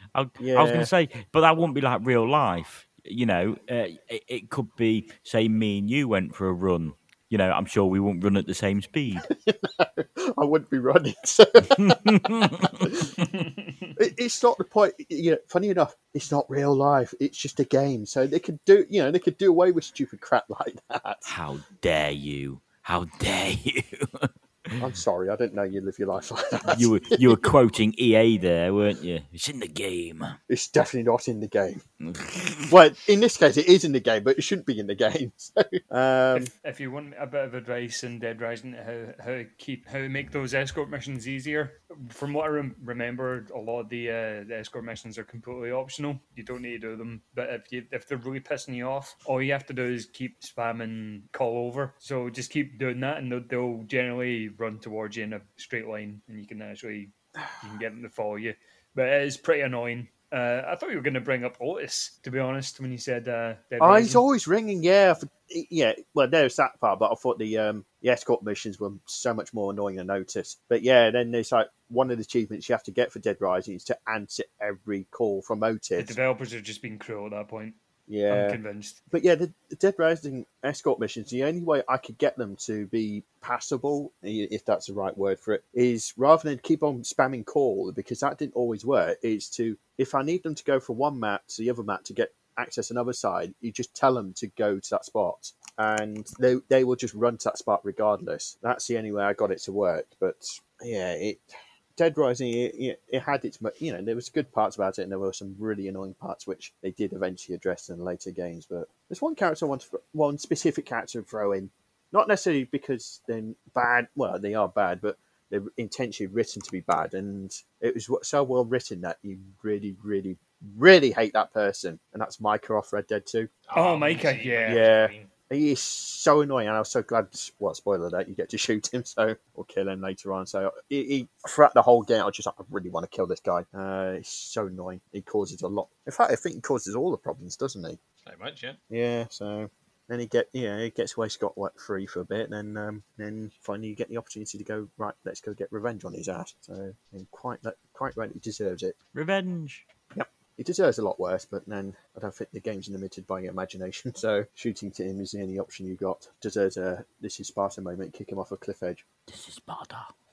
I, I was going Yeah. to say, but that wouldn't be like real life. You know, uh, it, it could be, say, me and you went for a run. You know, I'm sure we wouldn't run at the same speed. I wouldn't be running. So. It- it's not the point. You know, funny enough, it's not real life. It's just a game. So they could do, you know, they could do away with stupid crap like that. How dare you? How dare you? I'm sorry, I didn't know you live your life like that. you were you were quoting EA there, weren't you? It's in the game. It's definitely not in the game. well, in this case, it is in the game, but it shouldn't be in the game. So, um, if, if you want a bit of advice in Dead Rising, how how to keep how to make those escort missions easier. From what I rem- remember, a lot of the, uh, the escort missions are completely optional. You don't need to do them. But if you if they're really pissing you off, all you have to do is keep spamming call over. So just keep doing that, and they'll, they'll generally run towards you in a straight line, and you can actually you can get them to follow you. But it is pretty annoying. Uh, I thought you were going to bring up Otis, to be honest, when you said uh, Dead oh, Rising. he's always ringing. Yeah, for, yeah. Well, there's that part, but I thought the um, the escort missions were so much more annoying than Otis. But yeah, then there's like one of the achievements you have to get for Dead Rising is to answer every call from the Otis. developers are just being cruel at that point. Yeah. I'm convinced. but yeah, the, the Dead Rising escort missions, the only way I could get them to be passable, i- if that's the right word for it, is rather than keep on spamming call, because that didn't always work, is to, if I need them to go from one map to the other map to get access another side, you just tell them to go to that spot. And they, they will just run to that spot regardless. That's the only way I got it to work. But yeah, it. Dead Rising, it, it- it had its, mo- you know, there was good parts about it, and there were some really annoying parts which they did eventually address in later games. But there's one character, I want to, thro- one specific character to throw in, not necessarily because they're bad. Well, they are bad, but they're intentionally written to be bad, and it was w- so well written that you really, really, really hate that person, and that's Micah off Red Dead Two. Oh, Micah, see, yeah. Yeah. Micah's He is so annoying, and I was so glad. Well, spoiler that you get to shoot him, so or kill him later on. So he, he throughout the whole game, I was just like, I really want to kill this guy. Uh, it's so annoying. He causes a lot. In fact, I think he causes all the problems, doesn't he? Pretty much, yeah. Yeah. So then he get yeah he gets away scot what, free for a bit, then um, then finally you get the opportunity to go right. Let's go get revenge on his ass. So and quite quite right, he deserves it. Revenge. He deserves a lot worse, but then I don't think the game's limited by your imagination, so shooting to him is the only option you got. Deserves a this is Sparta moment, kick him off a cliff edge. This is Sparta.